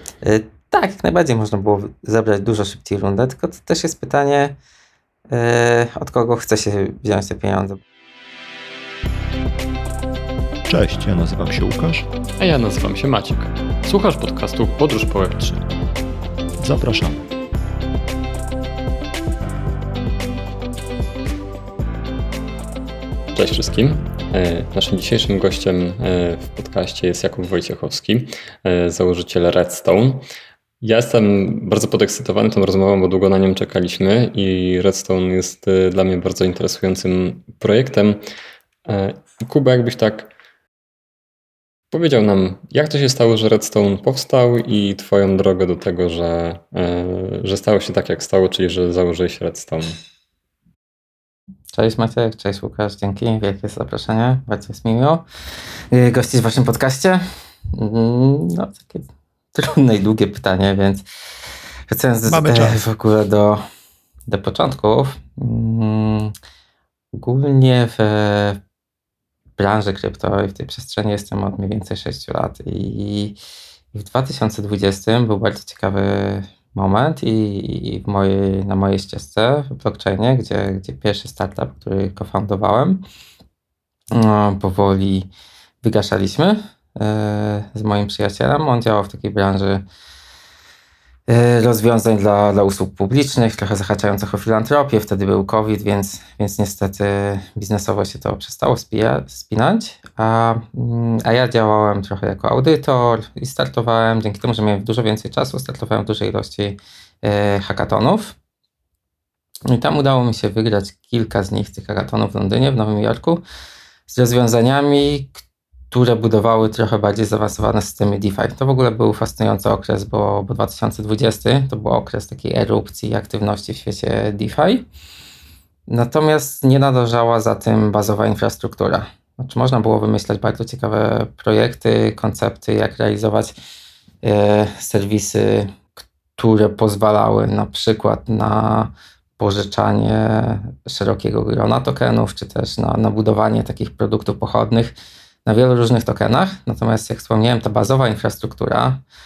Y, tak, jak najbardziej można było zebrać dużo szybciej rundę, tylko to też jest pytanie, yy, od kogo chce się wziąć te pieniądze. Cześć, ja nazywam się Łukasz. A ja nazywam się Maciek. Słuchasz podcastu Podróż po Web3. Zapraszam. Cześć wszystkim. E, naszym dzisiejszym gościem e, w podcaście jest Jakub Wojciechowski, e, założyciel Redstone. Ja jestem bardzo podekscytowany tą rozmową, bo długo na nią czekaliśmy i Redstone jest dla mnie bardzo interesującym projektem. Kuba, jakbyś tak powiedział nam, jak to się stało, że Redstone powstał i Twoją drogę do tego, że, że stało się tak, jak stało, czyli że założyłeś Redstone. Cześć Maciek, cześć Łukasz, dzięki wielkie za zaproszenie, bardzo jest mi miło y, gościć w waszym podcaście. Mm, no, takie trudne i długie pytanie, więc wracając w ogóle do, do początków. Mm, głównie w branży kryptowej, w tej przestrzeni jestem od mniej więcej 6 lat i w 2020 był bardzo ciekawy moment i, i w mojej, na mojej ścieżce w blockchainie, gdzie, gdzie pierwszy startup, który kofundowałem, no, powoli wygaszaliśmy e, z moim przyjacielem. On działał w takiej branży rozwiązań dla, dla usług publicznych, trochę zahaczających o filantropię. Wtedy był COVID, więc, więc niestety biznesowo się to przestało spija, spinać. A, mm, a ja działałem trochę jako audytor i startowałem, dzięki temu, że miałem dużo więcej czasu, startowałem w dużej ilości e, hackathonów. I tam udało mi się wygrać kilka z nich, tych hackathonów w Londynie, w Nowym Jorku, z rozwiązaniami, które budowały trochę bardziej zaawansowane systemy DeFi. To w ogóle był fascynujący okres, bo, bo 2020 to był okres takiej erupcji aktywności w świecie DeFi. Natomiast nie nadążała za tym bazowa infrastruktura. Znaczy, można było wymyślać bardzo ciekawe projekty, koncepty, jak realizować e, serwisy, które pozwalały na przykład na pożyczanie szerokiego grona tokenów, czy też na, na budowanie takich produktów pochodnych na wielu różnych tokenach. Natomiast jak wspomniałem, ta bazowa infrastruktura,